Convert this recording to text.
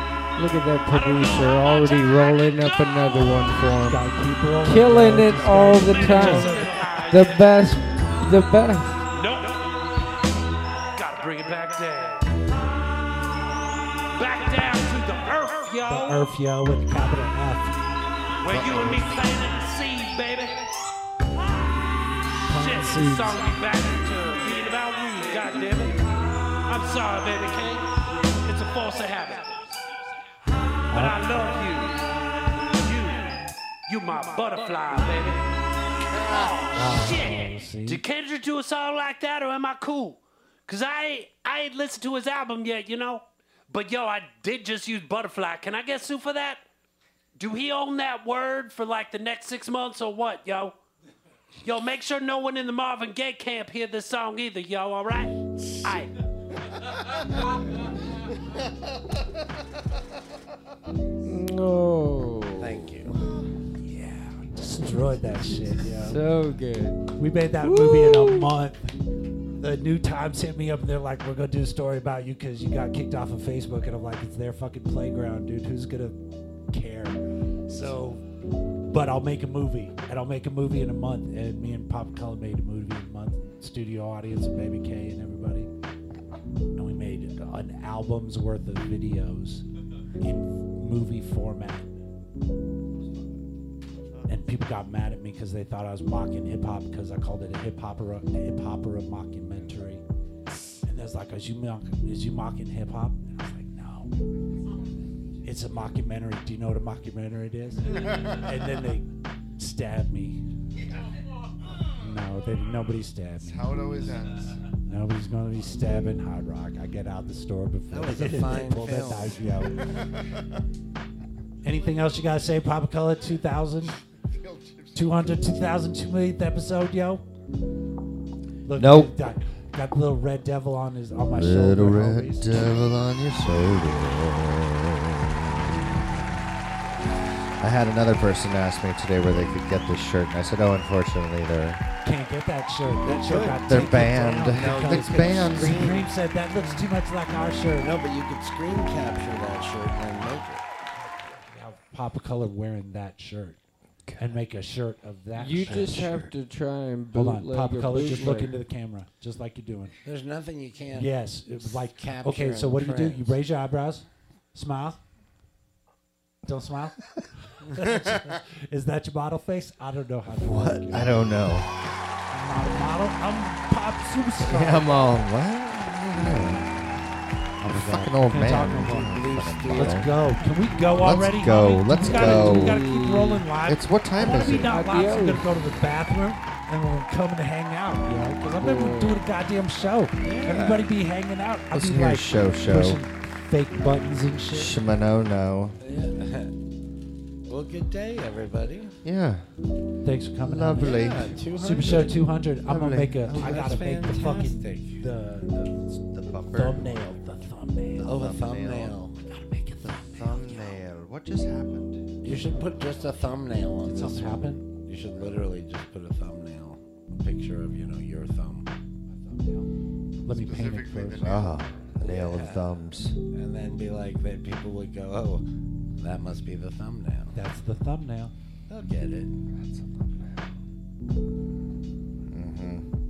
Look at that producer already rolling up another one for him. Killing it all the time. The best, the best. Gotta bring it back down. Back down to the earth, yo. The Earth, yo, with capital F. Where you and me planted the seed, baby. Shit, seeds. this song be back to being about weed, goddammit. I'm sorry, baby K. It's a force of habit. But I love you. You, you my butterfly, Ah, baby. Ah. Oh, shit. Did Kendrick do a song like that, or am I cool? Cause I ain't- I ain't listened to his album yet, you know. But yo, I did just use butterfly. Can I get sued for that? Do he own that word for like the next six months or what, yo? Yo, make sure no one in the Marvin Gaye camp hear this song either, yo, alright? Aight. Oh. Thank you. Destroyed that shit, yo. So good. We made that movie in a month. The New Times hit me up and they're like, "We're gonna do a story about you because you got kicked off of Facebook." And I'm like, "It's their fucking playground, dude. Who's gonna care?" So, but I'll make a movie, and I'll make a movie in a month. And me and Pop Cullen made a movie in a month. Studio audience, and Baby K, and everybody. And we made an album's worth of videos in movie format and people got mad at me because they thought I was mocking hip hop because I called it a hip hopera, a hip hopera mockumentary. And there's like, "Is you mock, is you mocking hip hop?" And I was like, "No, it's a mockumentary. Do you know what a mockumentary is?" and then they stabbed me. No, they, nobody stabbed me. How it always ends. Nobody's gonna be stabbing Hard Rock. I get out the store before That was a they fine pull that film. knife, yo. Anything else you gotta say, Papa Color? 2000, 200, 2000, 2 millionth episode, yo. Look, Nope. Got, got the little red devil on his on my Little shoulder. red homies. devil on your shoulder. I had another person ask me today where they could get this shirt, and I said, "Oh, unfortunately, they're Can't get that shirt. That shirt got They're taken banned. down No, because they're banned. Supreme said that looks too much like our shirt. No, but you could screen capture that shirt and then make it. Papa Color wearing that shirt and make a shirt of that. You shirt. just have to try and Hold on, bootleg Papa or Color, just look bootleg. into the camera, just like you're doing. There's nothing you can't. Yes, it was like capture. Okay, so and what do you do? print. You raise your eyebrows, smile. Don't smile. Is that your model face? I don't know how to. What? I don't know." Oh I'm not a model. I'm pop superstar. Yeah, I'm all what? I'm a fucking old man. Let's go. Can we go Let's already? go, homie? let's we gotta, go. We gotta keep rolling live. It's- what time I wanna is be it? Not live, so I'm Adios. gonna go to the bathroom and we're gonna come and hang out, you know? Because I've been doing a goddamn show. Everybody be hanging out. I'll Listen be here, like show, show. pushing fake buttons and shit. Shimano, no. Well, good day, everybody. Yeah. Thanks for coming. Lovely. Yeah, 200. Super Show 200. I'm gonna Lovely. make a. Oh, I gotta that's make the fucking the fantastic. the, the thumbnail. The thumbnail. Oh, a thumbnail. Thumbnail. What just happened? You should put just a thumbnail on Did this something one. happen? You should literally just put a thumbnail, a picture of you know your thumb. Let me paint it first. Ah, nail and thumbs. And then be like that. People would go, "Oh, that must be the thumbnail." That's the thumbnail. They'll get it. Mm-hmm. Mm-hmm. Oh.